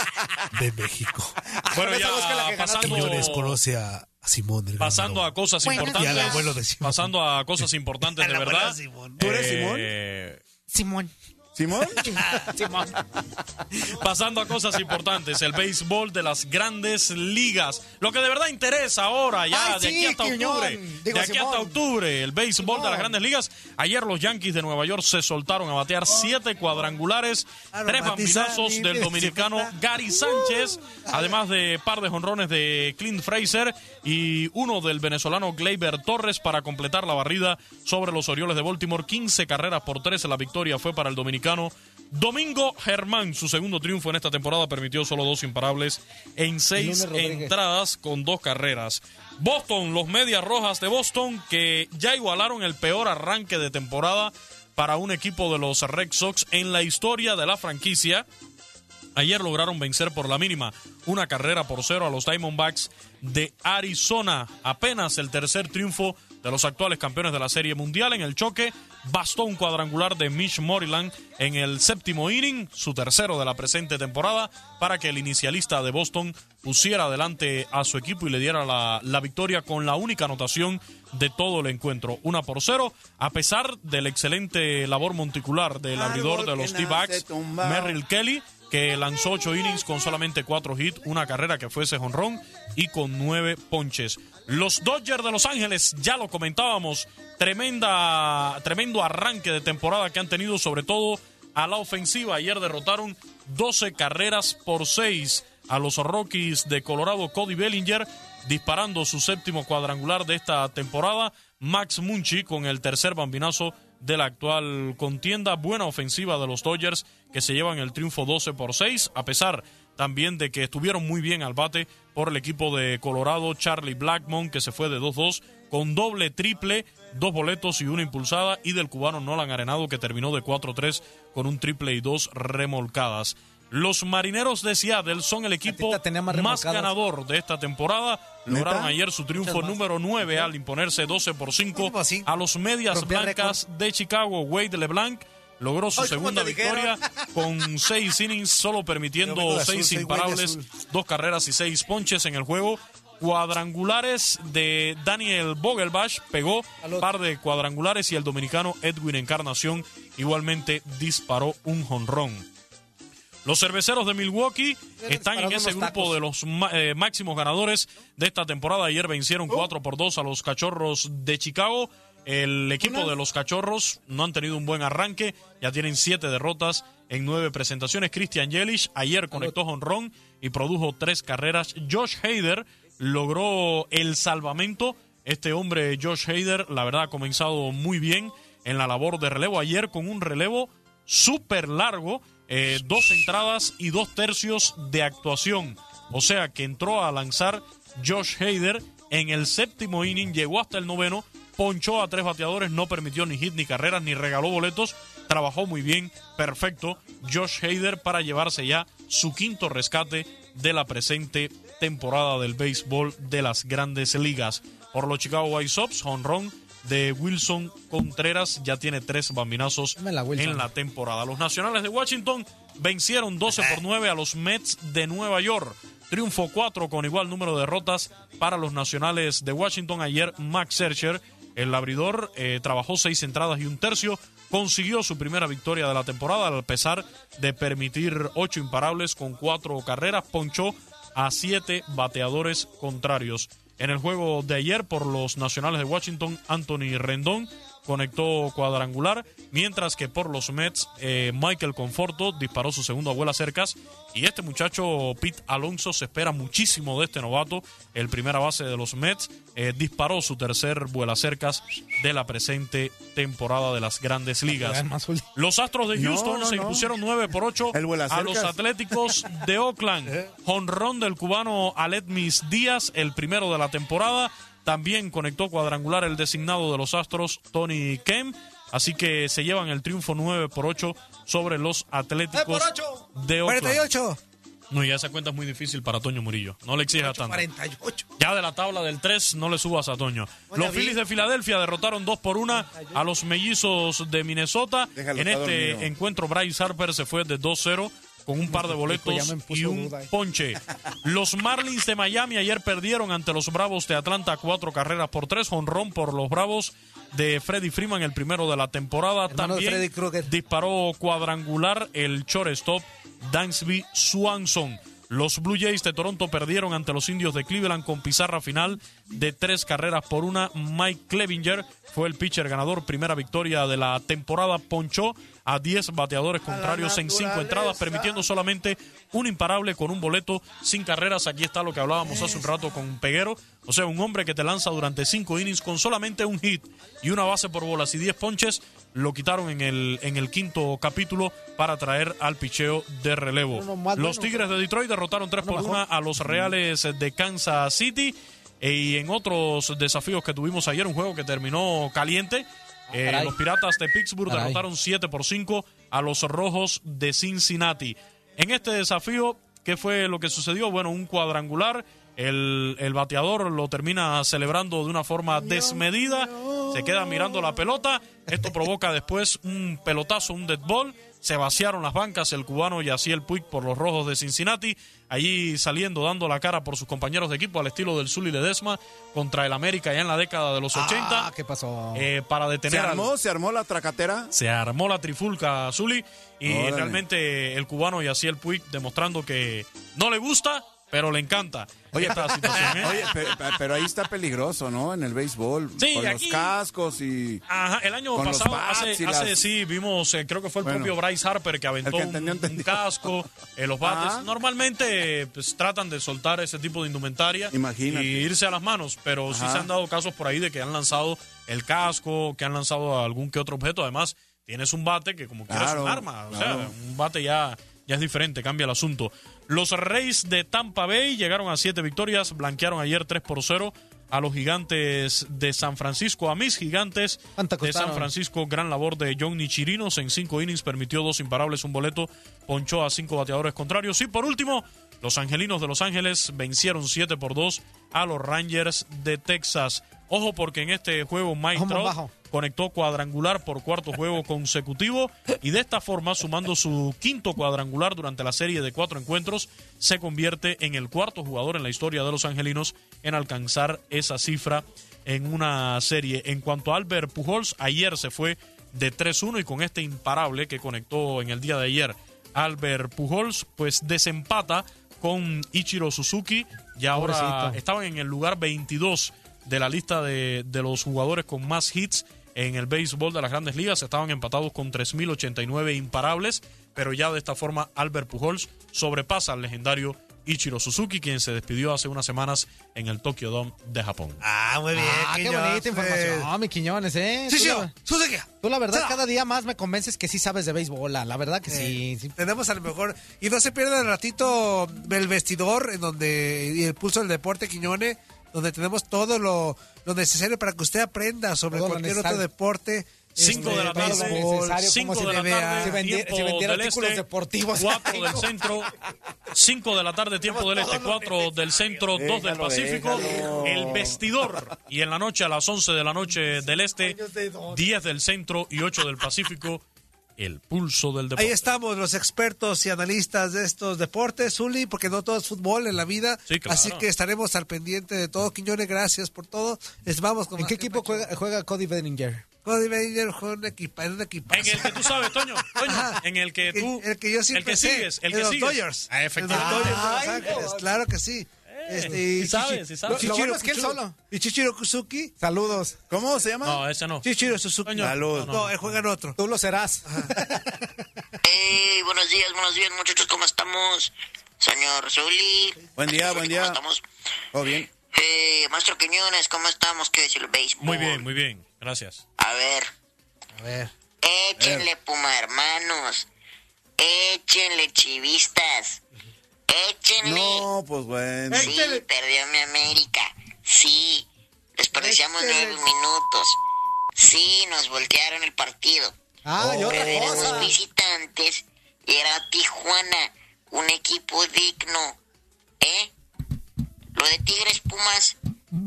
de México. Bueno, ya pasando, Quiñones conoce a, a Simón del Gran pasando a Varón. cosas Buenos importantes. días. Y al abuelo de Simón. Pasando a cosas importantes Al de abuelo verdad. de Simón. ¿Tú eres Eh, Simón. Ah, ¿Simón? Simón. Pasando a cosas importantes, el béisbol de las grandes ligas. Lo que de verdad interesa ahora, Ay, ya de sí, aquí hasta Quiñón. octubre. Digo, de aquí Simón. hasta octubre, el béisbol de las grandes ligas. Ayer los Yankees de Nueva York se soltaron a batear siete cuadrangulares, tres Aromatizar, bambinazos del limpio, dominicano Gary Sánchez, además de par de jonrones de Clint Fraser y uno del venezolano Gleyber Torres para completar la barrida sobre los Orioles de Baltimore. 15 carreras por 13. La victoria fue para el dominicano Domingo Germán. Su segundo triunfo en esta temporada permitió solo dos imparables en seis Lunes Rodríguez. entradas con dos carreras. Boston, los Medias Rojas de Boston, que ya igualaron el peor arranque de temporada para un equipo de los Red Sox en la historia de la franquicia. Ayer lograron vencer por la mínima una carrera por cero a los Diamondbacks de Arizona. Apenas el tercer triunfo de los actuales campeones de la Serie Mundial en el choque. Bastó un cuadrangular de Mitch Moreland en el séptimo inning, su tercero de la presente temporada, para que el inicialista de Boston pusiera adelante a su equipo y le diera la, la victoria con la única anotación de todo el encuentro. Una por cero, a pesar del excelente labor monticular del abridor de Árbol los que nace D-Backs, tumbado. Merrill Merrill Kelly, que lanzó ocho innings con solamente cuatro hits, una carrera que fuese jonrón y con nueve ponches. Los Dodgers de Los Ángeles, ya lo comentábamos, tremenda, tremendo arranque de temporada que han tenido, sobre todo a la ofensiva. Ayer derrotaron 12 carreras por seis a los Rockies de Colorado, Cody Bellinger, disparando su séptimo cuadrangular de esta temporada. Max Munchi con el tercer bambinazo de la actual contienda. Buena ofensiva de los Dodgers que se llevan el triunfo 12 por 6, a pesar también de que estuvieron muy bien al bate por el equipo de Colorado, Charlie Blackmon, que se fue de 2-2 con doble triple, dos boletos y una impulsada, y del cubano Nolan Arenado, que terminó de 4-3 con un triple y dos remolcadas. Los marineros de Seattle son el equipo tenía más más remolcadas. ganador de esta temporada. ¿Neta? Lograron ayer su triunfo Muchas más. número 9 al imponerse 12 por 5 a los medias Rompía blancas de Chicago. Wade LeBlanc logró su Ay, ¿cómo segunda te dijeron? victoria con seis innings, solo permitiendo Yo vengo de azul, seis soy Wade imparables, azul. dos carreras y seis ponches en el juego. Cuadrangulares de Daniel Vogelbach pegó par de cuadrangulares y el dominicano Edwin Encarnación igualmente disparó un jonrón. Los cerveceros de Milwaukee están en disparando ese unos grupo tacos. de los ma- eh, máximos ganadores de esta temporada. Ayer Uh. vencieron 4 por 2 a los cachorros de Chicago. El equipo de los cachorros no han tenido un buen arranque. Ya tienen 7 derrotas en 9 presentaciones. Christian Yelich ayer conectó jonrón y produjo 3 carreras. Josh Hader logró el salvamento. Este hombre, Josh Hader, la verdad ha comenzado muy bien en la labor de relevo. Ayer con un relevo súper largo, eh, dos entradas y dos tercios de actuación. O sea que entró a lanzar Josh Hader en el séptimo inning, llegó hasta el noveno, ponchó a tres bateadores, no permitió ni hit ni carreras, ni regaló boletos. Trabajó muy bien, perfecto. Josh Hader para llevarse ya su quinto rescate de la presente temporada del béisbol de las grandes ligas. Por los Chicago White Sox, honrón de Wilson Contreras ya tiene tres bambinazos en la temporada. Los Nacionales de Washington vencieron 12 por 9 a los Mets de Nueva York. Triunfo 4 con igual número de derrotas para los Nacionales de Washington. Ayer Max Scherzer, el abridor, eh, trabajó seis entradas y un tercio. Consiguió su primera victoria de la temporada al pesar de permitir ocho imparables con cuatro carreras. Ponchó a siete bateadores contrarios. En el juego de ayer por los Nacionales de Washington, Anthony Rendón conectó cuadrangular, mientras que por los Mets, eh, Michael Conforto disparó su segundo abuela cercas. Y este muchacho, Pete Alonso, se espera muchísimo de este novato, el primera base de los Mets, eh, disparó su tercer vuela cercas de la presente temporada de las grandes ligas. Los Astros de No, Houston no, se no. impusieron 9 por 8 El vuela a los cercas. Atléticos de Oakland. Jonrón del cubano Aledmis Díaz, el primero de la temporada. También conectó cuadrangular el designado de los Astros, Tony Kemp. Así que se llevan el triunfo 9 por 8 sobre los Atléticos de Oakland. 48. No, ya esa cuenta es muy difícil para Toño Murillo. No le exijas tanto. 48. Ya de la tabla del 3 no le subas a Toño. los vi. Phillies de Filadelfia derrotaron 2 por 1 a los mellizos de Minnesota. Déjalo, en está este dormido. encuentro Bryce Harper se fue de 2-0 con un par de Este ya boletos me y puso un duda, eh. ponche. Los Marlins de Miami ayer perdieron ante los Bravos de Atlanta cuatro carreras por tres. Honrón por los Bravos de Freddy Freeman, el primero de la temporada. Hermano de También Freddy disparó cuadrangular el shortstop Dansby Swanson. Los Blue Jays de Toronto perdieron ante los indios de Cleveland con pizarra final de tres carreras por una. Mike Clevinger fue el pitcher ganador, primera victoria de la temporada. Ponchó a 10 bateadores contrarios en cinco entradas, permitiendo solamente un imparable con un boleto sin carreras. Aquí está lo que hablábamos hace un rato con Peguero. O sea, un hombre que te lanza durante cinco innings con solamente un hit y una base por bolas y 10 ponches, lo quitaron en el, en el quinto capítulo para traer al picheo de relevo. Uno más Los bueno. Tigres de Detroit derrotaron 3 por 1 a los Reales de Kansas City. Eh, Y en otros desafíos que tuvimos ayer, un juego que terminó caliente. eh, caray. los Piratas de Pittsburgh Caray. derrotaron 7 por 5 a los Rojos de Cincinnati. En este desafío, ¿qué fue lo que sucedió? Bueno, un cuadrangular. El, el bateador lo termina celebrando de una forma desmedida. Se queda mirando la pelota. Esto provoca después un pelotazo, un dead ball. Se vaciaron las bancas el cubano Yaciel Puig por los rojos de Cincinnati. Allí saliendo, dando la cara por sus compañeros de equipo al estilo del Zully Ledesma contra el América ya en la década de los 80. ¿Qué pasó? eh, para ¿Se detener al- armó? ¿Se armó la tracatera? se armó la trifulca Zully y Órale. realmente el cubano Yaciel Puig demostrando que no le gusta, pero le encanta Oye, esta situación. ¿eh? Oye, pe- pe- pero, ahí está peligroso, ¿no? En el béisbol. Sí, con aquí- los cascos y. Ajá, el año con los pasado, bats hace, y las- hace- sí, vimos, eh, creo que fue el Bueno. propio Bryce Harper que aventó que un- un, casco, eh, los bates. Ajá. Normalmente pues, tratan de soltar ese tipo de indumentaria Imagínate. y irse a las manos, pero sí Ajá. se han dado casos por ahí de que han lanzado el casco, que han lanzado algún que otro objeto. Además, tienes un bate que como quieras es Claro, un arma, o sea, claro. un bate ya, ya es diferente, cambia el asunto. Los Reyes de Tampa Bay llegaron a siete victorias, blanquearon ayer 3 por 0 a los gigantes de San Francisco, a mis gigantes de costaron. San Francisco. Gran labor de Johnny Chirinos en cinco innings, permitió dos imparables, un boleto, ponchó a cinco bateadores contrarios. Y por último, los angelinos de Los Ángeles vencieron 7 por 2 a los Rangers de Texas. Ojo, porque en este juego Mike Ojo, más Trout bajo. conectó cuadrangular por cuarto juego consecutivo y de esta forma, sumando su quinto cuadrangular durante la serie de cuatro encuentros, se convierte en el cuarto jugador en la historia de los angelinos en alcanzar esa cifra en una serie. En cuanto a Albert Pujols, ayer se fue de 3-1 y con este imparable que conectó en el día de ayer Albert Pujols, pues desempata con Ichiro Suzuki y ahora Pobrecito. estaban en el lugar 22 de la lista de, de los jugadores con más hits en el béisbol de las grandes ligas. Estaban empatados con 3.089 imparables, pero ya de esta forma Albert Pujols sobrepasa al legendario Ichiro Suzuki, quien se despidió hace unas semanas en el Tokyo Dome de Japón. Ah, muy bien. qué Quiñones. bonita información. Ah, mi Quiñones, ¿eh? Sí, Tú sí, la- Tú, la verdad, cada día más me convences que sí sabes de béisbol. La, la verdad que sí. sí. Eh, Tenemos a lo mejor. Y no se pierdan el ratito el vestidor en donde. Y el pulso del deporte, Quiñone. Donde tenemos todo lo, lo necesario para que usted aprenda sobre Todo lo cualquier otro necesario. deporte. Cinco de la este, tarde, béisbol, cinco como de la se le vea. tarde, Si vendi- tiempo si vendiera del artículos este, deportivos. cuatro del centro, cinco de la tarde, tiempo del este, cuatro del centro, dos del Déjalo, Pacífico, déjalo. el vestidor y en la noche a las once de la noche del este, diez del centro y ocho del Pacífico, el pulso del Ahí deporte. estamos, los expertos y analistas de estos deportes, Zuli, porque no todo es fútbol en la vida. Sí, claro. Así que estaremos al pendiente de todo. Quiñones, gracias por todo. Es- vamos con ¿En qué equipo juega, juega Cody Bellinger? Cody Bellinger juega en un equipa- en un equipazo. En el que tú sabes, Toño, Toño, en el que tú, el que yo siempre el que sé, sigues, el en que los sigues. Dodgers. Ah, En los efectivamente. Dodgers de Los Ay, Eh, Ángeles, no. claro que sí. Este, sí sabes, sí sabes. Lo- Lo bueno es que él Kuzuki- solo. Y Chichiro Kuzuki. Saludos. ¿Cómo se llama? No, ese no. Chichiro Suzuki. Toño, Saludos. no, No, no. él juega en otro. Tú lo serás. Hey, buenos días, buenos días, muchachos, ¿cómo estamos? Señor Zuli. Buen día, buen día. ¿Cómo estamos? ¿Todo bien? Eh, Maestro Quiñones, ¿cómo estamos? ¿Qué es el béisbol? Muy bien, muy bien, gracias. A ver, A ver. échenle, Puma hermanos. Échenle, chivistas. Échenle. No, pues bueno. Sí, perdió mi América. Sí, desperdiciamos nueve minutos. Sí, nos voltearon el partido. Ah, y otra Pero éramos cosa. visitantes y era Tijuana, un equipo digno. ¿Eh? Lo de Tigres Pumas,